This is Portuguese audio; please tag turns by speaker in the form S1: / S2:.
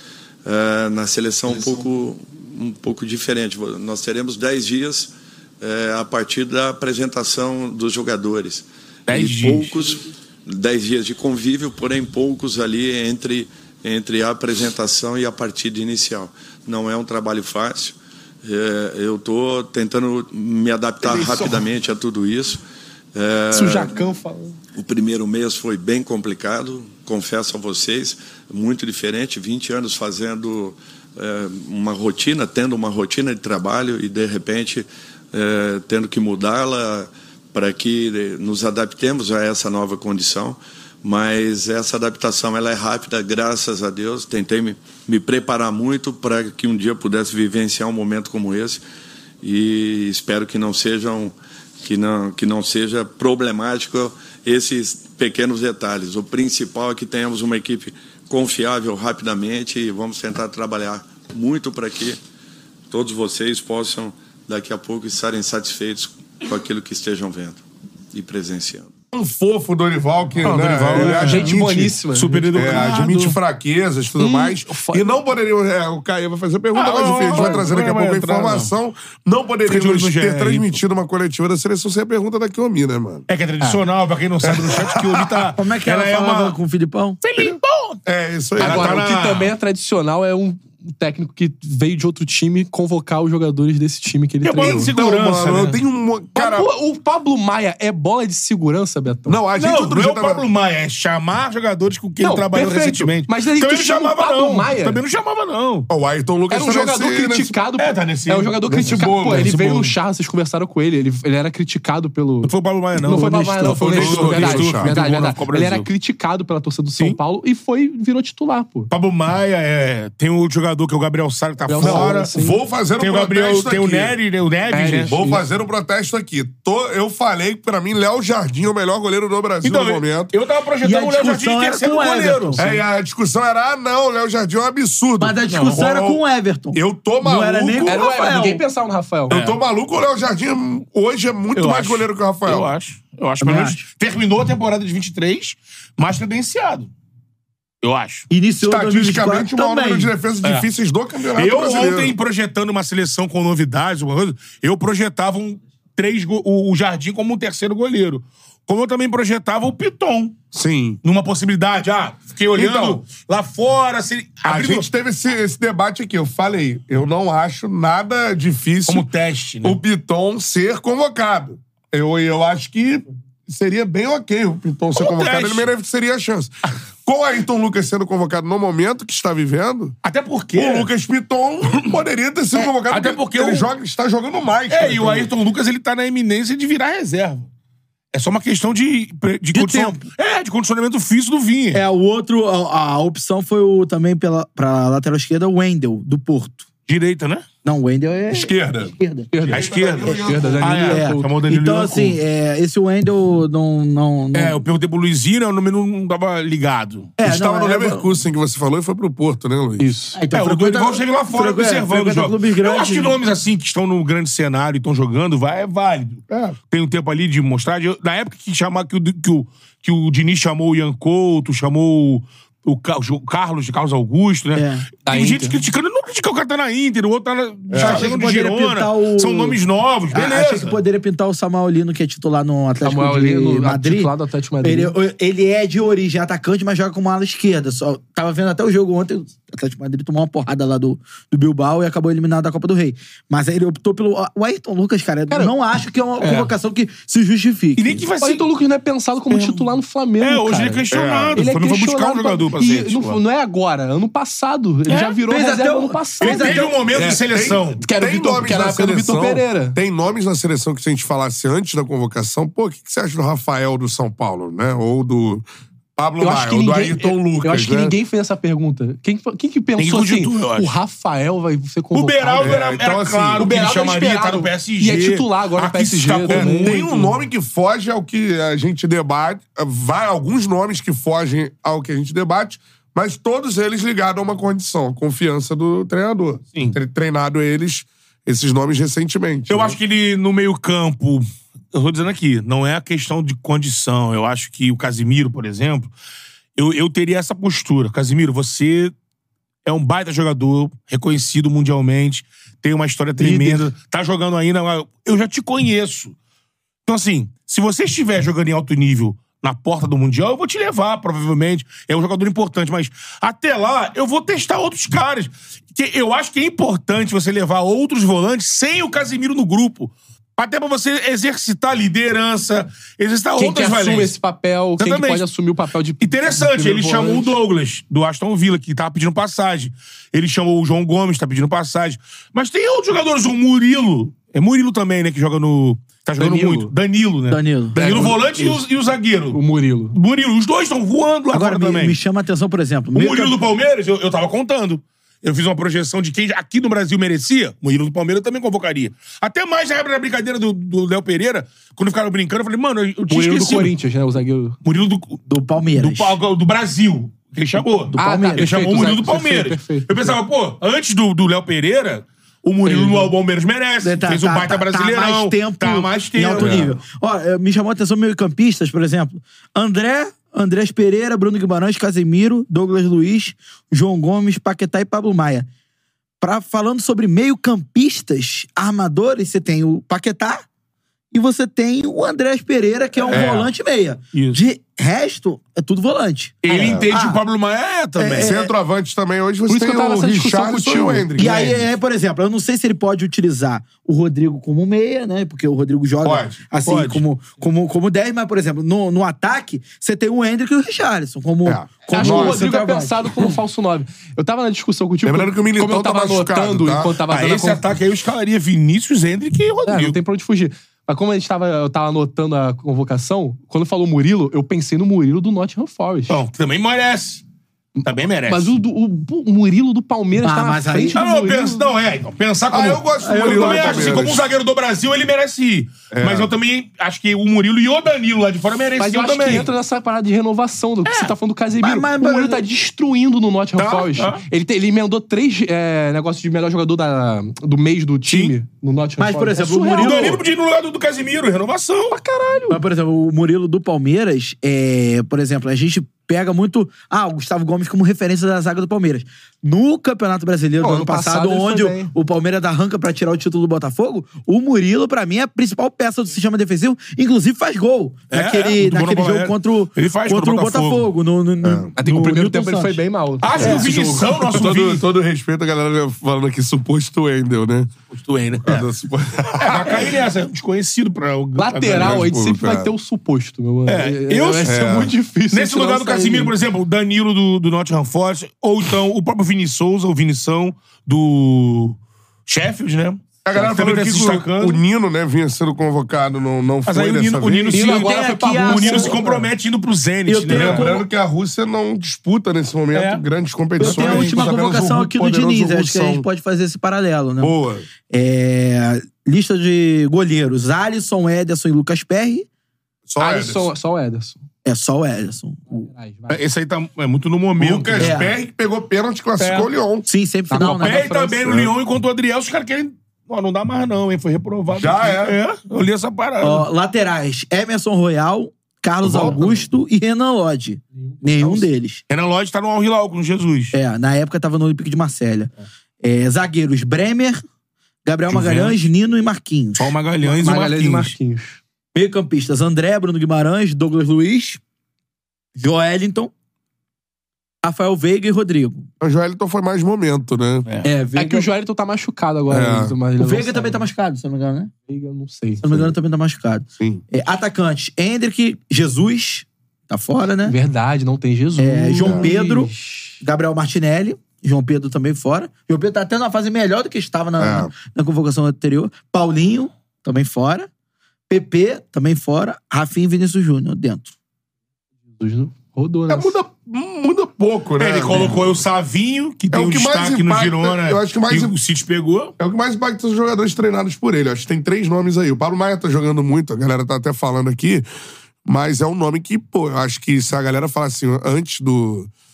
S1: Ah, na seleção, Um, pouco, um pouco diferente. Vo- Nós teremos 10 dias eh, a partir da apresentação dos jogadores.
S2: 10
S1: e
S2: dias.
S1: poucos 10 dias de convívio, porém poucos ali entre, entre a apresentação e a partida inicial. Não é um trabalho fácil. É, eu estou tentando me adaptar
S3: Ele só-
S1: rapidamente a tudo isso. É,
S3: Isso o Jacan falou.
S1: o primeiro mês foi bem complicado, confesso a vocês, muito diferente. 20 anos fazendo eh, uma rotina, tendo uma rotina de trabalho e de repente eh, tendo que mudá-la para que eh, nos adaptemos a essa nova condição. Mas essa adaptação ela é rápida, graças a Deus. Tentei me, me preparar muito para que um dia pudesse vivenciar um momento como esse e espero que não sejam que não que não seja problemático esses pequenos detalhes. O principal é que tenhamos uma equipe confiável rapidamente e vamos tentar trabalhar muito para que todos vocês possam daqui a pouco estarem satisfeitos com aquilo que estejam vendo e presenciando.
S4: um fofo Dorival, que
S2: Não,
S4: né,
S2: Dorival
S4: ele
S2: é gente boníssima.
S4: Super
S2: Gente
S4: educado.
S2: educado.
S4: admite fraquezas e tudo mais. E não poderíamos. é, o Caio vai fazer a pergunta,
S2: Ah,
S4: mas
S2: não,
S4: enfim, a gente
S2: não,
S4: vai trazer daqui a
S2: não vai
S4: pouco a
S2: entrar,
S4: informação. Não
S2: Fica de olho
S4: poderíamos
S2: no GE
S4: ter
S2: aí,
S4: transmitido uma coletiva da seleção sem a pergunta da Kiomi, né, mano?
S2: É que é tradicional, pra quem não sabe do chat, que o tá.
S5: Como é que ela,
S2: é
S5: falava
S2: uma.
S5: com o Filipão?
S2: Filipão!
S4: É, isso aí.
S3: Agora,
S4: Ela tá
S3: o que
S4: na-
S3: também é tradicional é um técnico que veio de outro time convocar os jogadores desse time que ele
S2: É bola
S3: treinou.
S2: de segurança,
S4: Então, mano,
S2: né?
S4: eu tenho um. Cara.
S3: O, o Pablo Maia é bola de segurança, Betão?
S4: Não, tá- a gente
S2: Não,
S4: outro
S2: não é
S4: dia
S2: o
S4: tava-
S2: Pablo Maia, é chamar jogadores com quem
S3: Não,
S2: ele trabalhou
S3: perfeito.
S2: recentemente.
S3: Mas daí
S2: também
S3: tu
S2: não
S3: chama o
S2: chamava,
S3: Pablo
S2: não.
S3: Maia.
S2: Também não chamava, não.
S4: Ó, O Ayrton Lucas
S3: Era um
S4: tá
S3: jogador
S4: nesse- nesse-
S3: criticado.
S2: É, tá nesse-
S3: é um jogador
S2: nesse
S3: criticado.
S2: bolo,
S3: Pô, ele
S2: nesse
S3: veio
S2: bolo.
S3: no char, vocês conversaram com ele. Ele, ele era criticado pelo.
S2: Não foi o Pablo Maia, não.
S3: Não foi o Pablo Maia, não. Foi o Nestor.
S2: Nestor,
S3: Verdade,
S2: Nestor,
S3: verdade,
S2: Nestor,
S3: verdade.
S2: Copa
S3: Ele
S2: Brasil.
S3: era criticado pela torcida do São Paulo e foi, virou titular, pô.
S2: Pablo Maia, é, tem o jogador que é o Gabriel Sara, que tá
S3: Gabriel
S2: fora.
S3: Sara, sim.
S4: Vou fazer um
S2: Tem o Gabriel-
S4: protesto
S2: tem o
S4: aqui.
S2: Nery, né, o Neves, né?
S4: Vou
S2: Sim.
S4: fazer um protesto aqui. Tô- eu falei que, pra mim, Léo Jardim é o melhor goleiro do Brasil
S2: Então,
S4: no momento.
S2: eu tava
S5: E a
S2: projetando o Léo Jardim
S5: discussão
S2: de
S5: era
S2: terceiro
S5: com o
S2: goleiro.
S5: Everton.
S4: É, e a discussão era, ah, não, o Léo Jardim é um absurdo.
S5: Mas a discussão era com o Everton.
S4: Eu tô maluco.
S5: Não era nem com
S3: Era o Everton.
S5: Rafael.
S3: Ninguém pensava no Rafael.
S4: Eu tô maluco, o Léo Jardim hoje é muito
S2: Eu
S4: mais
S2: acho.
S4: goleiro que o Rafael.
S2: Eu acho. Eu acho. Pelo
S5: Também
S2: menos terminou a temporada de 23 mais credenciado. Eu acho.
S5: Iniciou
S4: Estatisticamente,
S5: 2004
S4: o maior número
S5: também.
S4: de defesas
S2: É.
S4: difíceis do campeonato
S2: Eu
S4: brasileiro.
S2: ontem, projetando uma seleção com novidades, alguma coisa, eu projetava um três go- o o Jardim como um terceiro goleiro. Como eu também projetava o Piton.
S4: Sim.
S2: Numa possibilidade, ah, fiquei olhando
S4: Então,
S2: lá fora, se ele-
S4: A
S2: abriu-
S4: gente teve esse, esse debate aqui, eu falei, eu não acho nada difícil
S2: como teste, né?
S4: o Piton ser convocado. Eu, eu acho que seria bem ok o Piton ser
S2: Como
S4: convocado,
S2: teste.
S4: ele mereceria a chance. Com o Ayrton Lucas sendo convocado no momento que está vivendo,
S2: Até porque
S4: o Lucas Piton poderia ter sido convocado.
S2: É. até porque
S4: ele
S2: o-
S4: joga, está jogando mais.
S2: É,
S4: cara,
S2: e
S4: então.
S2: o Ayrton Lucas, ele tá na eminência de virar reserva. É só uma questão de, de, condicion- É, de condicionamento físico do Vinha.
S5: É, o outro, a, a opção foi o também pela, pra lateral esquerda, o Wendel, do Porto.
S2: Direita, né?
S5: Não, o Wendel é.
S4: Esquerda.
S5: Esquerda.
S2: A esquerda.
S3: A esquerda, Danilo
S2: Ah, é.
S3: Iacout.
S2: Chamou o Danilo
S5: Então,
S2: Iacout.
S5: assim, é, esse Wendel não. não, não-
S2: É, eu perguntei pro Luizinho, né, o número não tava ligado.
S5: É,
S4: Estava
S5: não,
S4: no
S5: é-
S4: Leverkusen que você falou e foi pro Porto, né, Luiz?
S3: Isso.
S5: Ah, então
S2: é, o
S5: frequenta-
S2: Dorival chega lá fora
S5: frequenta-
S2: observando o
S5: frequenta
S2: jogo.
S5: clubes
S2: Eu acho que
S5: grandes,
S2: nomes assim que estão no grande cenário e estão jogando, vai, é válido.
S4: É.
S2: Tem um tempo ali de mostrar. Eu- na época que chamar que o, que o, que o Diniz chamou o Ian Couto, chamou o, o, Ca- o Carlos, Carlos Augusto, né?
S5: É.
S3: Da
S2: Tem gente
S3: Inter.
S2: criticando, não critica o cara tá na Inter, o outro tá na,
S5: Achei
S2: tá
S5: É. que
S2: chegando de
S5: poderia
S2: Girona.
S5: pintar o-
S2: São nomes novos,
S5: Ah, Achei que
S2: beleza.
S5: poderia pintar o Samuelino, que é titular no Atlético
S3: Samuel
S5: de
S3: Lino,
S5: Madrid.
S3: titular do Atlético de Madrid.
S5: Ele, ele é de origem atacante, mas joga como ala esquerda. Só, tá, tava vendo até o jogo ontem, o Atlético de Madrid tomou uma porrada lá do, do Bilbao e acabou eliminado da Copa do Rei. Mas ele optou pelo... O Ayrton Lucas, cara, eu não acho que é uma convocação que se justifique.
S2: E nem que vai
S3: O
S2: ser.
S3: Ayrton Lucas não é pensado como titular no Flamengo.
S2: É, hoje
S3: cara.
S2: ele é questionado.
S3: Ele é
S2: o Flamengo foi buscar um
S3: questionado pra-
S2: jogador pra
S3: e
S2: ser.
S3: não,
S2: titular.
S3: não é agora, ano passado. Ele
S2: É,
S3: já virou
S5: fez
S3: reserva
S5: até o-
S3: ano passado.
S5: fez
S2: Teve
S5: até
S2: um momento de seleção.
S3: Que era o
S4: tem
S3: Vitor-
S4: nomes
S3: que era
S4: na
S3: a época do Vitor
S4: seleção-
S3: Pereira.
S4: Tem nomes na seleção que se a gente falasse antes da convocação, pô, o que, que você acha do Rafael do São Paulo, né? Ou do Pablo
S3: Eu acho
S4: Maia,
S3: que
S4: ou do
S3: ninguém,
S4: Ayrton Lucas,
S3: eu acho que
S2: é.
S4: né?
S3: ninguém fez essa pergunta. Quem, quem que pensou
S2: Ninguém
S3: assim,
S2: cogitou, eu acho.
S3: o Rafael vai ser
S2: O
S3: convocado?
S2: Beraldo
S4: É,
S2: era,
S4: então,
S2: era
S4: assim,
S2: claro
S3: o
S2: que ele
S3: Beraldo era
S2: chamaria, tá
S3: esperado.
S2: no PSG.
S3: E é titular agora no
S2: Aqui se
S3: PSG
S2: destacou
S3: também.
S2: muito.
S4: Tem um nome que foge ao que a gente debate, vai alguns nomes que fogem ao que a gente debate, mas todos eles ligados a uma condição, a confiança do treinador.
S2: Sim.
S4: Ter treinado eles, esses nomes recentemente.
S2: Eu
S4: né?
S2: acho que ele, no meio-campo, eu tô dizendo aqui, não é a questão de condição. Eu acho que o Casimiro, por exemplo, eu, eu teria essa postura. Casimiro, você é um baita jogador, reconhecido mundialmente, tem uma história tremenda, tá jogando ainda. Eu já te conheço. Então, assim, se você estiver jogando em alto nível na porta do Mundial, eu vou te levar, provavelmente. É um jogador importante, mas até lá eu vou testar outros caras. Que eu acho que é importante você levar outros volantes sem o Casimiro no grupo. Até pra você exercitar liderança, exercitar
S3: Quem que
S2: outras
S3: assume
S2: valências.
S3: esse papel? Quem que
S2: Exatamente.
S3: pode assumir o papel de
S2: Interessante,
S3: primeiro
S2: ele chamou o
S3: volante?
S2: Douglas, do Aston Villa, que tava pedindo passagem. Ele chamou o João Gomes, tá pedindo passagem. Mas tem outros jogadores, o Murilo. É Murilo também, né? Que joga no. Tá jogando
S3: Danilo.
S2: muito. Danilo, né?
S5: Danilo.
S2: Danilo
S5: É,
S2: volante e o, e o
S3: O
S2: zagueiro.
S3: Murilo.
S2: Murilo, os dois estão voando lá
S5: Agora,
S2: fora
S5: me,
S2: também.
S5: me chama a atenção, por exemplo...
S2: O
S5: meio
S2: Murilo
S5: campo-
S2: do Palmeiras, eu, eu tava contando. Eu fiz uma projeção de quem aqui no Brasil merecia. O Murilo do Palmeiras eu também convocaria. Até mais na época da brincadeira do, do Léo Pereira, quando ficaram brincando, eu falei, mano, eu, eu tinha
S3: Murilo do
S2: esquecido.
S3: Corinthians, né? O zagueiro.
S2: Murilo do,
S5: do Palmeiras.
S2: do, Pal- do Brasil. Ele chamou.
S3: Ah, tá,
S2: Ele
S3: perfeito,
S2: chamou o Murilo do
S3: Zé, perfeito,
S2: Palmeiras.
S3: perfeito.
S2: Eu pensava, pô, antes do do Léo Pereira, O Murilo no Palmeiras merece. fez um baita brasileirão.
S5: Tá mais tempo,
S2: Tá mais tempo.
S5: em alto nível. Ó, eh, me chamou a atenção meio-campistas, por exemplo. André, Andrés Pereira, Bruno Guimarães, Casemiro, Douglas Luiz, João Gomes, Paquetá e Pablo Maia. Pra, falando sobre meio-campistas, armadores, você tem o Paquetá e você tem o Andrés Pereira, que é um
S2: É.
S5: volante meia. De resto, é tudo volante.
S2: Ele
S5: Ah,
S2: entende
S5: ah,
S2: o Pablo Maia também.
S5: é-
S4: Centroavante também. Hoje
S5: Por
S4: você
S5: isso
S4: tem
S5: que eu tava
S4: o
S5: nessa discussão
S4: Richardson e
S5: contigo.
S4: o Hendrick.
S5: E aí, é, por exemplo, eu não sei se ele pode utilizar o Rodrigo como meia, né? Porque o Rodrigo joga assim
S4: pode.
S5: como como como 10, mas por exemplo, no, no ataque você tem o Hendrick e o Richarlison como como
S3: Acho que o Rodrigo é
S5: centroavante.
S3: pensado como falso 9. Eu tava na discussão contigo.
S2: Lembrando que o Militão
S3: como eu tava
S2: tá machucado,
S3: anotando
S2: tá?
S3: enquanto tava
S2: Ah,
S3: dando a
S2: esse
S3: con-
S2: ataque aí eu escalaria Vinícius, Hendrick e Rodrigo.
S3: É, não tem pra onde fugir. Mas como a gente tava, eu tava anotando a convocação, quando falou Murilo, eu pensei no Murilo do Nottingham Forest.
S2: Bom, também merece. Também Tá merece.
S3: Mas o, do- o- pô, o Murilo do Palmeiras
S2: Ah,
S3: tá na
S2: mas aí-
S3: frente
S2: Ah,
S3: do
S2: não, eu
S3: Murilo.
S2: penso- não, é, então, pensar como-
S3: Ah,
S2: eu gosto do
S3: Ah, eu
S2: Murilo
S3: também
S2: do
S3: acho,
S2: Palmeiras.
S3: assim, como um zagueiro
S2: do Brasil, ele merece ir.
S3: É.
S2: Mas eu também acho que o Murilo e o Danilo lá de fora mereciam
S3: Mas eu acho
S2: também. É.
S3: que entra nessa parada de renovação do que você tá falando do Casemiro.
S2: Mas- mas-
S3: o Murilo tá destruindo no Nottingham
S2: Tá,
S3: Forest.
S2: tá.
S3: Ele, te- ele emendou três é, negócios de melhor jogador da- do mês do time no Nottingham
S5: Mas, por
S3: Forest. É
S5: exemplo, o
S3: surreal.
S5: Murilo-
S2: O Danilo podia ir no lugar do, do Casimiro, renovação. Pra caralho.
S5: Mas, por exemplo, o Murilo do Palmeiras, é, por exemplo, a gente pega muito. Ah, o Gustavo Gomes como referência da zaga do Palmeiras. No Campeonato Brasileiro
S3: Bom,
S5: do ano
S3: ano passado
S5: passado,
S3: ele foi
S5: onde o,
S3: bem.
S5: o Palmeiras arranca pra tirar o título do Botafogo, o Murilo, pra mim, é a principal peça do sistema defensivo. Inclusive, faz gol.
S3: É,
S5: naquele
S3: é, do
S5: naquele
S3: Bruno
S5: jogo
S3: Bahia.
S5: contra, o-
S3: Ele faz
S5: contra o
S3: contra o
S5: Botafogo.
S3: Botafogo.
S5: No,
S4: É.
S5: no,
S3: Até É. que o primeiro tempo ele
S5: Santos.
S3: foi bem É. mal.
S5: Acho que o Vinição, nosso
S4: todo,
S5: Vini-
S4: todo respeito, a galera falando aqui, suposto Wendel, né?
S2: Suposto Wendel. É, vai cair nessa. Desconhecido pra... Tá, o-
S3: Lateral,
S2: pra-
S3: a gente sempre vai ter o suposto, meu mano.
S2: É,
S3: É,
S2: eu...
S3: vai ser muito difícil.
S2: Nesse
S3: tirar
S2: lugar do
S3: essa aí.
S2: Casimiro, por exemplo, o Danilo do, do Nottingham Forest, ou então o próprio Vini Souza, o Vinição do Sheffield, né?
S4: A galera falando
S2: Também tá
S4: aqui
S2: se
S4: que o,
S2: destacando.
S4: o Nino, né, vinha sendo convocado, não, não
S2: Mas
S4: foi
S2: aí o
S4: dessa
S2: Nino, o
S4: vez.
S2: Nino, se, o Nino
S5: né?
S2: se compromete indo pro Zenit,
S4: Eu tenho
S2: né?
S4: Lembrando que a Rússia não disputa nesse momento
S2: É.
S4: grandes
S5: Eu
S4: competições.
S5: tenho a última
S4: apenas o
S5: convocação aqui do
S4: poderoso
S5: Diniz, acho que a
S4: Russão.
S5: gente pode fazer esse paralelo, né?
S4: Boa.
S5: É, lista de goleiros: Alisson, Ederson e Lucas Perry.
S4: Só
S3: Alisson, só o Ederson.
S5: É só o Ederson. O-
S2: Esse aí tá é muito no momento.
S4: Lucas
S2: né?
S4: Perry que pegou pênalti,
S2: É.
S4: classificou o Lyon.
S5: Sim, sempre
S2: Tá com a Perry também
S5: né?
S2: no Lyon, enquanto o Adriel, os caras querem... Ó, não dá mais não, hein? Foi reprovado.
S5: Já
S2: aqui.
S5: é.
S2: Eu li essa parada.
S5: Ó, laterais: Emerson Royal, Carlos Augusto e Renan Lodge. Nenhum deles.
S2: Renan Lodge tá no Al Hilal com Jesus.
S5: É, na época tava no Olympique de Marselha. É, zagueiros: Bremer, Gabriel
S2: Juventus.
S5: Magalhães, Nino e Marquinhos.
S2: Só o Magalhães,
S5: Magalhães
S2: e
S5: e
S2: o Marquinhos.
S5: Meio-campistas: André, Bruno Guimarães, Douglas Luiz, Joelinton, Rafael Veiga e Rodrigo.
S4: O Joelito foi mais momento, né?
S5: É, Veiga-
S3: É que o Joelito tá machucado agora.
S4: É.
S3: né, mas ele
S5: O
S3: não
S5: Veiga
S3: sabe.
S5: também tá machucado, se eu não me engano, né?
S3: Veiga, eu não sei.
S5: Se eu não me engano, também tá machucado.
S4: Sim.
S5: É, atacantes, Hendrick, Jesus, tá fora, né?
S3: Verdade, não tem Jesus.
S5: É, João Pedro, Gabriel Martinelli, João Pedro também fora. João Pedro tá até numa fase melhor do que estava na, na, na convocação anterior. Paulinho, também fora. PP, também fora. Rafinha e Vinícius Júnior, dentro.
S3: Rodou, né?
S4: É, muda, muda pouco, né?
S2: É, Ele colocou o Savinho, que
S4: É
S2: tem
S4: o
S2: um
S4: que mais
S2: destaque no
S4: impacta-
S2: Girona.
S4: eu acho que mais
S2: e
S4: im-
S2: o City pegou.
S4: É o que mais impacta são os jogadores treinados por ele. Acho que tem três nomes aí. O Pablo Maia tá jogando muito, a galera tá até falando aqui. Mas é um nome que, pô, eu acho que se a galera falar assim, antes do,